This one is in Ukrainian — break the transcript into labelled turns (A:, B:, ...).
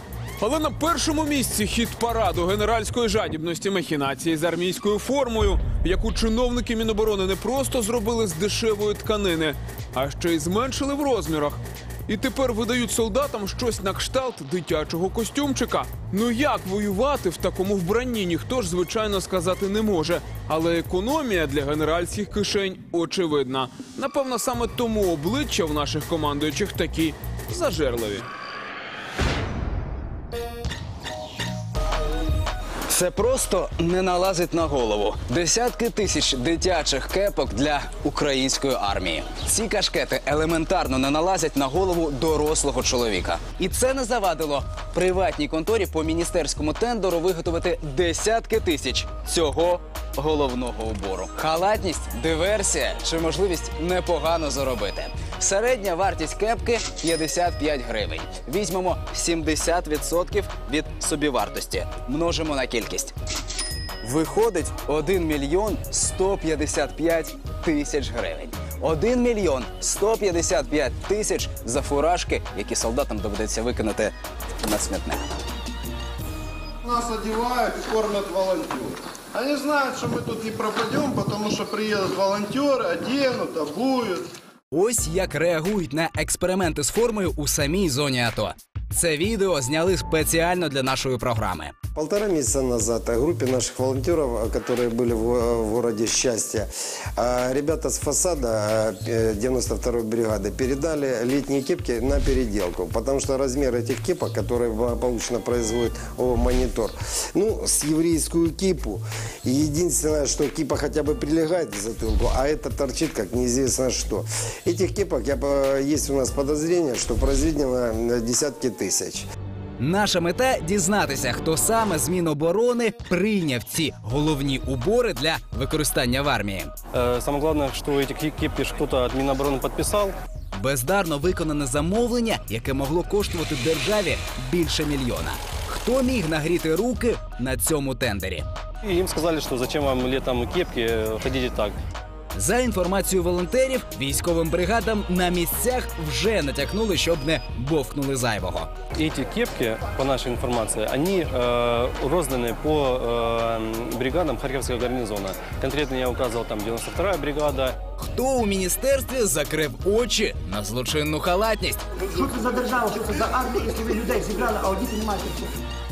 A: Але на першому місці хід параду генеральської жадібності махінації з армійською формою, яку чиновники Міноборони не просто зробили з дешевої тканини, а ще й зменшили в розмірах. І тепер видають солдатам щось на кшталт дитячого костюмчика. Ну як воювати в такому вбранні, ніхто ж звичайно сказати не може. Але економія для генеральських кишень очевидна. Напевно, саме тому обличчя в наших командуючих такі зажерливі.
B: Це просто не налазить на голову. Десятки тисяч дитячих кепок для української армії. Ці кашкети елементарно не налазять на голову дорослого чоловіка. І це не завадило приватній конторі по міністерському тендеру виготовити десятки тисяч цього головного убору. Халатність, диверсія чи можливість непогано заробити. Середня вартість кепки 55 гривень. Візьмемо 70% від собівартості. Множимо на кількість. Виходить 1 мільйон 155 тисяч гривень. 1 мільйон 155 тисяч за фуражки, які солдатам доведеться викинути на смітне.
C: Нас одевают и кормят волонтеры. Они знають, що ми тут не пропадем, потому что приедут волонтеры, оденут, обуют.
B: Ось як реагують на експерименти з формою у самій зоні АТО. Це відео зняли спеціально для нашої програми.
D: Полтора месяца назад группе наших волонтеров, э, которые были в, э, городе Счастье, а, ребята с фасада э, 92-й бригады передали летние кепки на переделку, потому что размер этих кепок, которые благополучно производит о, монитор, ну, с еврейскую кипу. Единственное, что кипа хотя бы прилегает к затылку, а это торчит как неизвестно что. Этих кепок, я, по- есть у нас подозрение, что произведено э, десятки тысяч.
B: Наша мета дізнатися, хто саме з Міноборони прийняв ці головні убори для використання в армії.
E: Е, саме головне, що ці кепки хтось від Міноборони підписав.
B: Бездарно виконане замовлення, яке могло коштувати державі більше мільйона. Хто міг нагріти руки на цьому тендері?
E: Їм сказали, що зачем вам літом кепки, ходіть так.
B: За інформацією волонтерів, військовим бригадам на місцях вже натякнули, щоб не бовкнули зайвого.
E: Эти кепки, по нашій інформації, они э, е, розданы по э, бригадам харківського гарнізону. Конкретно я указывал там 92-я бригада.
B: Хто у міністерстві закрив очі на злочинну халатність?
F: Що це за держава, що це за армія, якщо ви людей зібрали, а одні мають